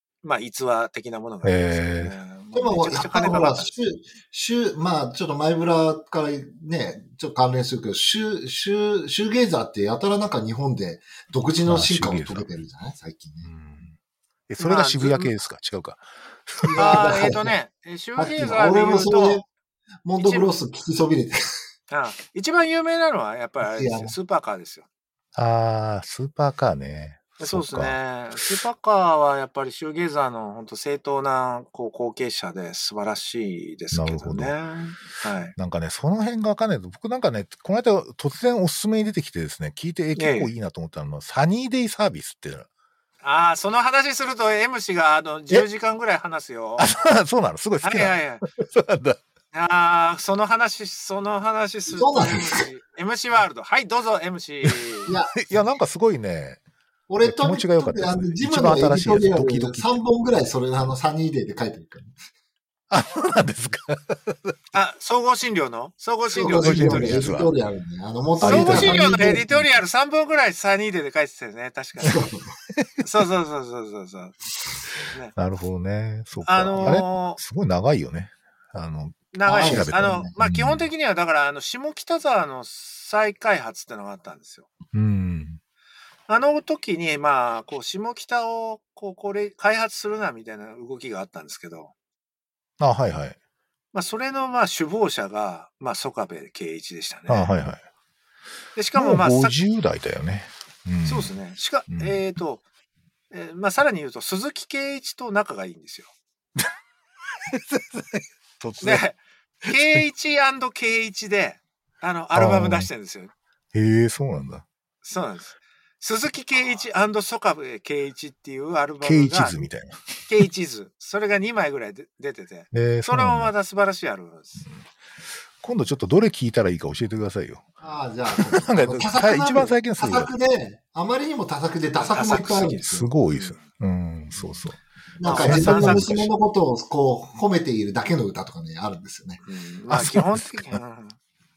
まあ、逸話的なものがありますよね、でも、もうやめちゃくちゃっぱ金りかほかっら、た。週、週、まあ、ちょっと前ブラからね、ちょっと関連するけど、週、週、シューゲイザーってやたらなんか日本で独自の進化を遂げてるじゃない最近ね。うんえそれが渋谷系ですか、違うか。あーえっ、とね、シュさーっきゲーのザーで俺言もうそれとで、、モンドグロス聞きそびれて。あ一番有名なのはやっぱりあれですいやよスーパーカーですよ。ああ、スーパーカーね。そうですそっね。スーパーカーはやっぱりシューゲーザーの本当正当なこう後継者で素晴らしいですけどね。はい。なんかね、その辺がわかんないと、僕なんかね、この間突然おすすめに出てきてですね、聞いて、え、ええ結構いいなと思ったのは、サニーデイサービスっていうの。ああ、その話すると M 氏があの10時間ぐらい話すよ。はあそうなのす ごい好きいなの。はいはい。そうなんだ。ああ、その話、その話するそうとなんで M 氏。MC ワールド。はい、どうぞ MC。いや いや、なんかすごいね、俺と、気持ちが良かったですねあのジム一の番エデ新ィしいトやつリアルドキドキ3本ぐらいそれあのサニーデーで書いてるから。そうなんですか。あ、総合診療の総合診そう療の総エ合デ診ィ療トのリアやル。つリアルね。あの、元総あ合診療のエディトリリアル3本ぐらいサニーデで書いてたよね。確かに。そうそうそうそうそうそう。 なるほどね。そうか。ああれのー、すごい長いよね。あの、長い調でべす。たあよねの、まあ、うん基本的には、だから、あの、下北沢の再開発ってのがあったんですよ。うん。あの時に、まあ、こう、下北を、こう、これ、開発するな、みたいな動きがあったんですけど、あ、はいはい。まあ、それの、まあ、首謀者が、まあ、曽我部圭一でしたね。あ、はいはい。で、しかもも、うまあ、さ50代だよね。うんそうですね。しか、うんえっ、と、えーまあ、さらに言うと、鈴木圭一と仲がいいんですよ。突然。 で、圭一圭一で、あの、アルバム出してるんですよ。へえ、そうなんだ。そうなんです。鈴木圭一ソカブ圭一っていうアル バムがケイチズみたいな。圭一図それが2枚ぐらいで出てて、えー、そそうれなもんまだ。た素晴らしいアルバムです。今度ちょっとどれ聞いたらいいか教えてくださいよ。ああ、じゃあ。なんか、さ一番最近はす多ごい。作で、あまりにも多作で、多作もいっぱいあるんですすよ。ごいです。うん、そうそう。なんか自分の娘のことをこう、褒めているだけの歌とかね、あるんですよね。うんまああ基そうなん本です的に、うん